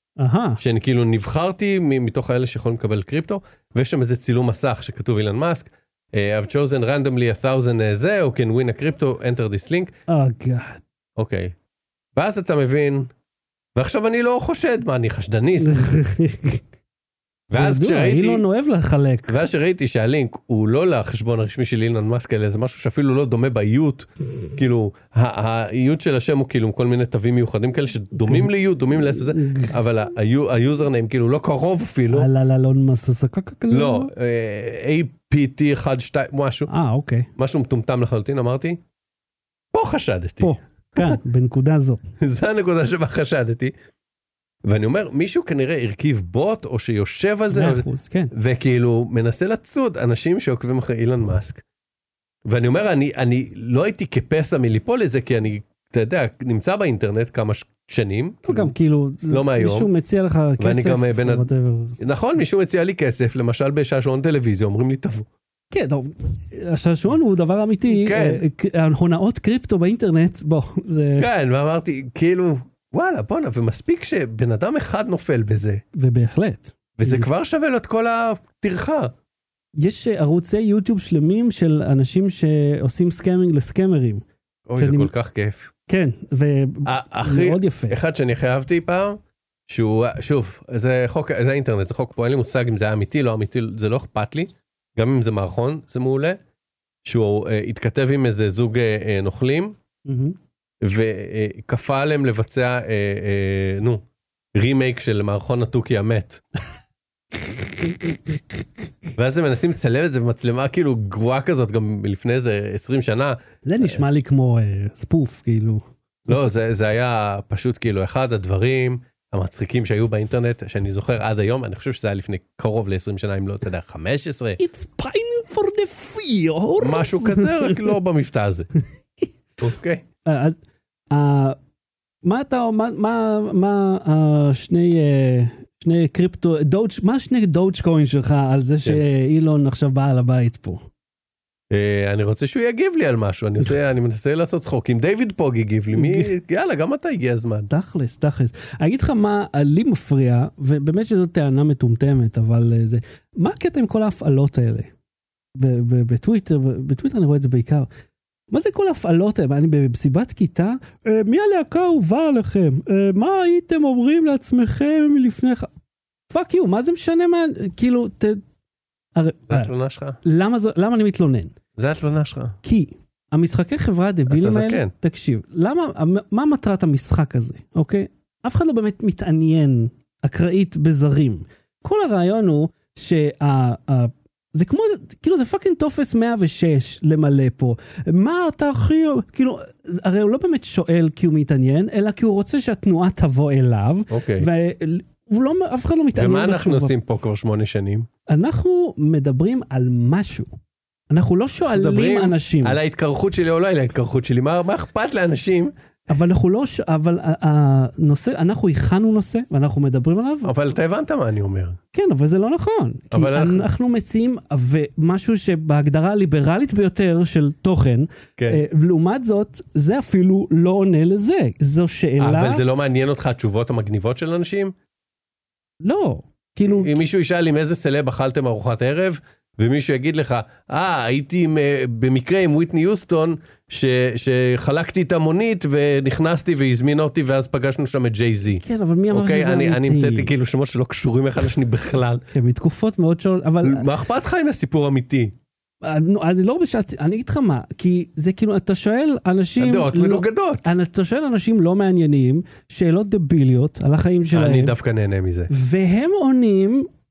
אהה. שאני כאילו נבחרתי מ- מתוך האלה שיכולים לקבל קריפטו, ויש שם איזה צילום מסך שכתוב אילן מאסק, אה, I've chosen randomly a thousand אה, זה, או can win a crypto, enter this link, אה, גאד. אוקיי. ואז אתה מבין, ועכשיו אני לא חושד, מה, אני חשדניסט? ואז זה ידוע, כשראיתי, אילון אוהב לחלק. ואז שראיתי שהלינק הוא לא לחשבון הרשמי של אילן מאסק, אלא זה משהו שאפילו לא דומה באיות, כאילו, ה- האיות של השם הוא כאילו עם כל מיני תווים מיוחדים כאלה כן. שדומים לאיות, דומים לאיזה זה, אבל ה- היו- היוזר ניים כאילו לא קרוב אפילו. אה, לא, לא, לא, מסוסה. לא, אה, APT 1, 2, משהו, אה, אוקיי. משהו מטומטם לחלוטין, אמרתי, פה חשדתי. פה. כאן, בנקודה זו. זה הנקודה שבה חשדתי. ואני אומר, מישהו כנראה הרכיב בוט, או שיושב על זה, מאה אחוז, כן. וכאילו מנסה לצוד אנשים שעוקבים אחרי אילון מאסק. ואני אומר, אני, אני לא הייתי כפסע מליפול לזה, כי אני, אתה יודע, נמצא באינטרנט כמה ש- שנים. לא, גם כאילו, זה- לא מהיום. מישהו מציע לך כסף, גם, אה, בן או אד- whatever. נכון, מישהו הציע לי כסף, למשל בשעשועון טלוויזיה, אומרים לי, תבוא. כן, טוב, השעשועון הוא דבר אמיתי. כן. אה, ק- הונאות קריפטו באינטרנט, בוא, זה... כן, ואמרתי, כאילו, וואלה, בואנה, ומספיק שבן אדם אחד נופל בזה, ובהחלט. וזה כבר שווה לו את כל הטרחה. יש אה, ערוצי יוטיוב שלמים של אנשים שעושים סקאמינג לסקאמרים. אוי, זה שאני- כל כך כיף. כן, ומאוד ה- הכי, יפה. אחד שאני הכי אהבתי פעם, שהוא, אה, שוב, זה חוק, זה האינטרנט, זה חוק פה, אין לי מושג אם זה היה אמיתי, לא אמיתי, זה לא אכפת לי, גם אם זה מערכון, זה מעולה, שהוא אה, התכתב עם איזה זוג אה, אה, נוכלים, מהמם. וכפה עליהם לבצע, אה, אה, נו, רימייק של מערכון התוכי המת. ואז הם מנסים לצלם את זה במצלמה כאילו גרועה כזאת, גם לפני איזה 20 שנה, זה נשמע לי כמו אה, ספוף, כאילו. לא, זה, זה היה פשוט כאילו אחד הדברים המצחיקים שהיו באינטרנט, שאני זוכר עד היום, אני חושב שזה היה לפני קרוב ל-20 שנה, אם לא, אתה יודע, 15, It's pine for the fear. משהו כזה, רק לא במבטא הזה. אוקיי. אה, אז אה, מה אתה, מה, מה, מה השני, שני קריפטו, דודג', מה שני דודג' קוין שלך על זה שאילון עכשיו בעל הבית פה? אה, אני רוצה שהוא יגיב לי על משהו, אני, עושה, אני מנסה לעשות צחוק. אם דיוויד פוג הגיב לי, מי... יאללה, גם אתה הגיע הזמן. תכלס, תכלס. אני אגיד לך מה לי מפריע, ובאמת שזו טענה מטומטמת, אבל אה, זה... מה הקטע עם כל ההפעלות האלה? ב- ב- בטוויטר, ב- בטוויטר אני רואה את זה בעיקר. מה זה כל ההפעלות האלה? אני במסיבת כיתה, אה, מי הלהקה האהובה עליכם? אה, מה הייתם אומרים לעצמכם מלפני ח... פאק יו, מה זה משנה מה... כאילו, ת... הרי, אה, זה לא- התלונה שלך? למה, זו, למה אני מתלונן? אה. זה התלונה שלך. כי המשחקי חברה הדבילים אתה האלה, זקן. תקשיב, למה, מה מטרת המשחק הזה, אוקיי? אף אחד לא באמת מתעניין אקראית בזרים. כל הרעיון הוא שה... ה- זה כמו, כאילו זה פאקינג טופס 106 למלא פה. מה אתה הכי, כאילו, זה- הרי הוא לא באמת שואל כי הוא מתעניין, אלא כי הוא רוצה שהתנועה תבוא אליו, אוקיי. והוא לא, אף אחד לא מתעניין ומה בתשובה. אנחנו עושים פה כבר שמונה שנים? אנחנו מדברים על משהו. אנחנו לא שואלים מדברים אנשים. על ההתקרחות שלי או לא על ההתקרחות שלי, מה מה אכפת לאנשים? אבל אנחנו לא, ש- אבל ה- הנושא, אנחנו הכנו נושא ואנחנו מדברים עליו, אבל אתה הבנת מה אני אומר. כן, אבל זה לא נכון. כי אבל אנחנו- אנחנו מציעים משהו שבהגדרה הליברלית ביותר של תוכן, כן. אה, לעומת זאת, זה אפילו לא עונה לזה. זו שאלה... אבל זה לא מעניין אותך התשובות המגניבות של אנשים? לא. כאילו, אם מישהו ישאל עם איזה סלב אכלתם ארוחת ערב, ומישהו יגיד לך, אה, הייתי עם, אה, במקרה עם וויטני יוסטון, ש, שחלקתי את המונית ונכנסתי והזמינה אותי, ואז פגשנו שם את ג'יי זי. כן, אבל מי אמר אוקיי, שזה אני, אני המצאתי אמיתי? כאילו שמות שלא קשורים אחד לשני בכלל. כן, מתקופות מאוד שונות, אבל מה אכפת לך אם הסיפור אמיתי? נו, אני לא בשעת... אני אגיד לך מה, כי זה כאילו, אתה שואל אנשים... הדעות לא- מנוגדות. אתה שואל אנשים לא מעניינים, שאלות דביליות על החיים שלהם. אני דווקא נהנה מזה. והם עונים,